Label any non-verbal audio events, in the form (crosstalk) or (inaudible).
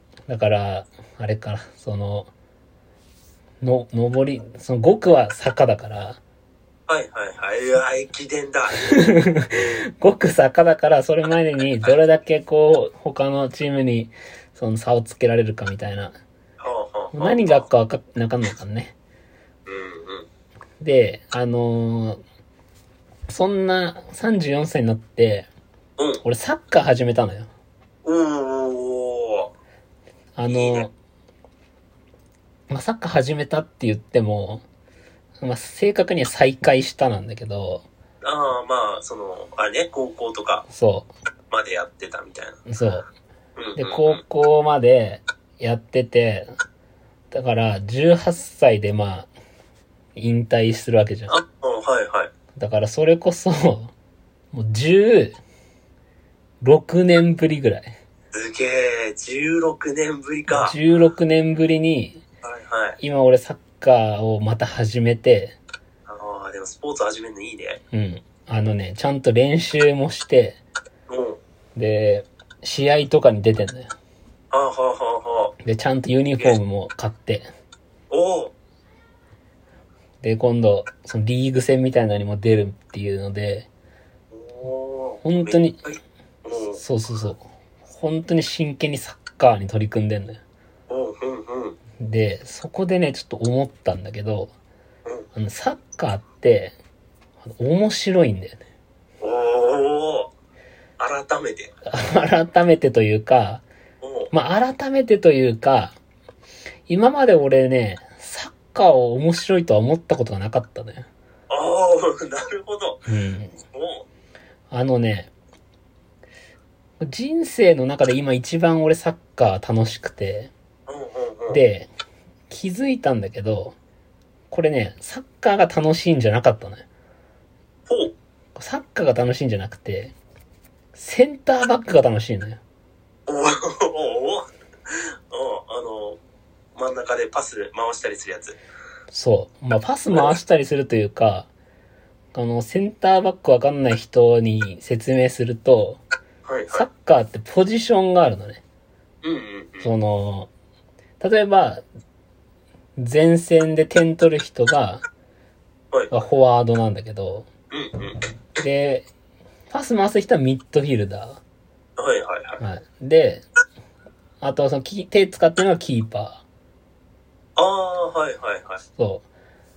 だから、あれから、その、の、上り、その5区は坂だから、はいはいはい。うわ、駅伝だ。ごく坂だから、それまで (laughs) にどれだけこう、他のチームに、その差をつけられるかみたいな。はあはあはあ何があっかわか、なかんのかね。うんうん。で、あのーそんな34歳になって、うん。俺サッカー始めたのよ。おー。あのいいーねまあ、サッカー始めたって言っても、まあ、正確には再開したなんだけど、ああ、まあ、その、あれね、高校とかそまでやってたみたいな。う、そう。うん、うん。で、高校までやってて、だから、18歳でまあ、引退するわけじゃん。あ、うんはいはい。だから、それこそ、もう、16年ぶりぐらい。すげえ、16年ぶりか。 16年ぶりに、はいはい。今俺サッカーをまた始めて、ああ、でもスポーツ始めるのいいね。うん。あのね、ちゃんと練習もして、うん。で、試合とかに出てんだよ。ああ、はあはあはあ。で、ちゃんとユニフォームも買って、おおで、今度、そのリーグ戦みたいなのにも出るっていうので、お本当に。めっちゃいいそうそうそう。本当に真剣にサッカーに取り組んでんのよ。うん、うん、うん、うん。で、そこでね、ちょっと思ったんだけどうん、あの、サッカーって、あの面白いんだよね。 (laughs) おお改めて。改めてというか、おうまあ、改めてというか、今まで俺ね、サッカーを面白いとは思ったことがなかったのよ。ああ、なるほど。うん。もあのね、人生の中で今一番俺サッカー楽しくて、う、うん、うん、うん。、で、気づいたんだけど、これね、サッカーが楽しいんじゃなかったのよ。ほう。サッカーが楽しいんじゃなくて、センターバックが楽しいのよ。おおおおおあの、真ん中でパス回したりするやつ。そう。まあ、パス回したりするというか、あの、センターバックわかんない人に説明すると、はいはサいッ。カーってポジションがあるのね。うん、うん、うん。その、例えば、前線で点取る人が、はい。フォワードなんだけど、うん、うん。で、パス回す人はミッドフィルダはいはいはいー。。はい。で、あとはそのキー、手使ってるのはキーパああ、はいはいはい。ー。そう。